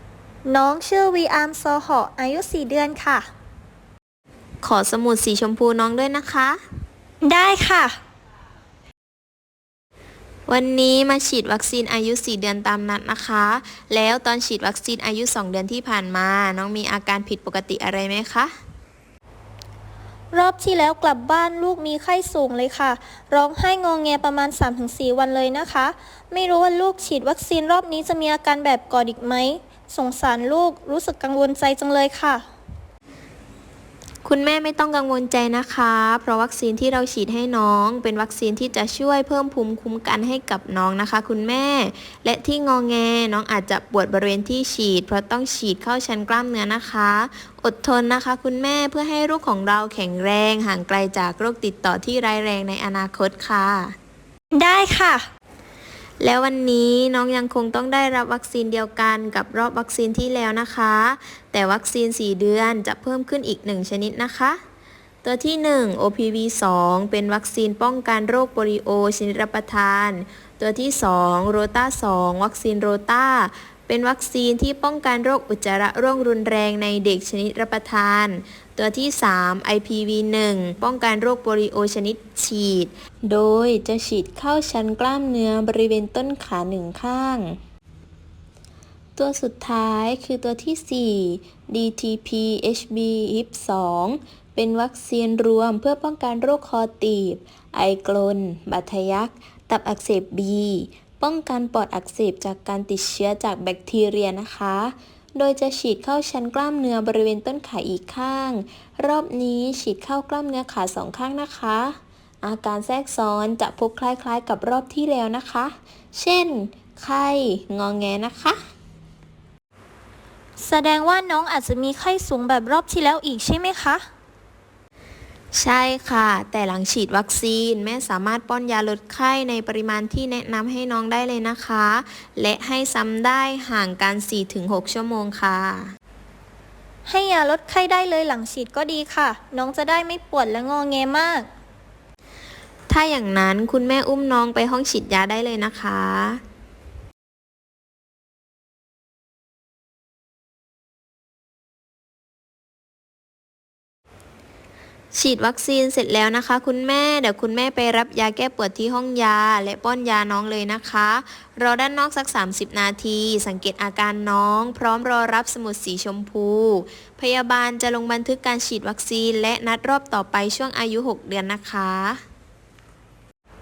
น้องชื่อวีอาร์มโซโฮอายุ 4 เดือนค่ะ ขอสมุดสีชมพูน้องด้วยนะคะ ได้ค่ะ วันนี้มาฉีดวัคซีนอายุ 4 เดือนตามนัดนะคะ แล้วตอนฉีดวัคซีนอายุ 2 เดือนที่ผ่านมา น้องมีอาการผิดปกติอะไรไหมคะ รอบที่แล้วกลับบ้านลูกมีไข้สูงเลยค่ะ ร้องไห้งองแงประมาณ 3-4 วันเลยนะคะ ไม่รู้ว่าลูกฉีดวัคซีนรอบนี้จะมีอาการแบบก่อนอีกไหม สงสารลูกรู้สึกกังวลใจจังเลยค่ะ คุณแม่ไม่ต้องกังวลใจนะคะ เพราะวัคซีนที่เราฉีดให้น้อง เป็นวัคซีนที่จะช่วยเพิ่มภูมิคุ้มกันให้กับน้องนะคะ คุณแม่ และที่งองแงน้องอาจจะปวดบริเวณที่ฉีด เพราะต้องฉีดเข้าชั้นกล้ามเนื้อนะคะ อดทนนะคะ คุณแม่เพื่อให้ลูกของเราแข็งแรงห่างไกลจากโรคติดต่อที่ร้ายแรงในอนาคตค่ะ ได้ค่ะ แล้ววันนี้น้องยังคงต้องได้รับวัคซีนเดียวกันกับรอบวัคซีนที่แล้วนะคะ แต่วัคซีน 4 เดือนจะเพิ่มขึ้นอีก 1 ชนิดนะคะ ตัวที่ 1 OPV 2 เป็นวัคซีนป้องกันโรคโปลิโอชนิดรับประทาน ตัวที่ 2 โรตา2 วัคซีนโรตา เป็นวัคซีนที่ป้องกันโรคอุจจาระร่วงรุนแรงในเด็กชนิดรับประทาน ตัวที่ 3 IPV 1 ป้องกันโรคโปลิโอชนิดฉีด โดยจะฉีดเข้าชั้นกล้ามเนื้อบริเวณต้นขาหนึ่งข้าง ตัวสุดท้ายคือตัวที่ 4 DTP HB HIP 2เป็นวัคซีนรวมเพื่อป้องกันโรคคอตีบ ไอกลน บาดทะยัก ตับอักเสบบี ป้องกันปอดอักเสบจากการติดเชื้อจากแบคทีเรียนะคะ โดยจะฉีดเข้าชั้นกล้ามเนื้อบริเวณต้นขาอีกข้าง รอบนี้ฉีดเข้ากล้ามเนื้อขาสองข้างนะคะ อาการแทรกซ้อนจะพบคล้ายๆ กับรอบที่แล้วนะคะ เช่น ไข้ งองแงนะคะ แสดงว่าน้องอาจจะมีไข้สูงแบบรอบที่แล้วอีกใช่ไหมคะ ใช่ค่ะ แต่หลังฉีดวัคซีน แม่สามารถป้อนยาลดไข้ในปริมาณที่แนะนำให้น้องได้เลยนะคะ และให้ซ้ำได้ห่างกัน 4-6 ชั่วโมงค่ะ ให้ยาลดไข้ได้เลยหลังฉีดก็ดีค่ะ น้องจะได้ไม่ปวดและงอแงมาก ถ้าอย่างนั้นคุณแม่อุ้มน้องไปห้องฉีดยาได้เลยนะคะ ฉีดวัคซีนเสร็จแล้วนะคะ คุณแม่เดี๋ยวคุณแม่ไปรับยาแก้ปวดที่ห้องยา และป้อนยาน้องเลยนะคะรอด้านนอกสัก 30 นาที สังเกตอาการน้อง พร้อมรอรับสมุดสีชมพู พยาบาลจะลงบันทึกการฉีดวัคซีน และนัดรอบต่อไปช่วงอายุ 6 เดือนนะคะ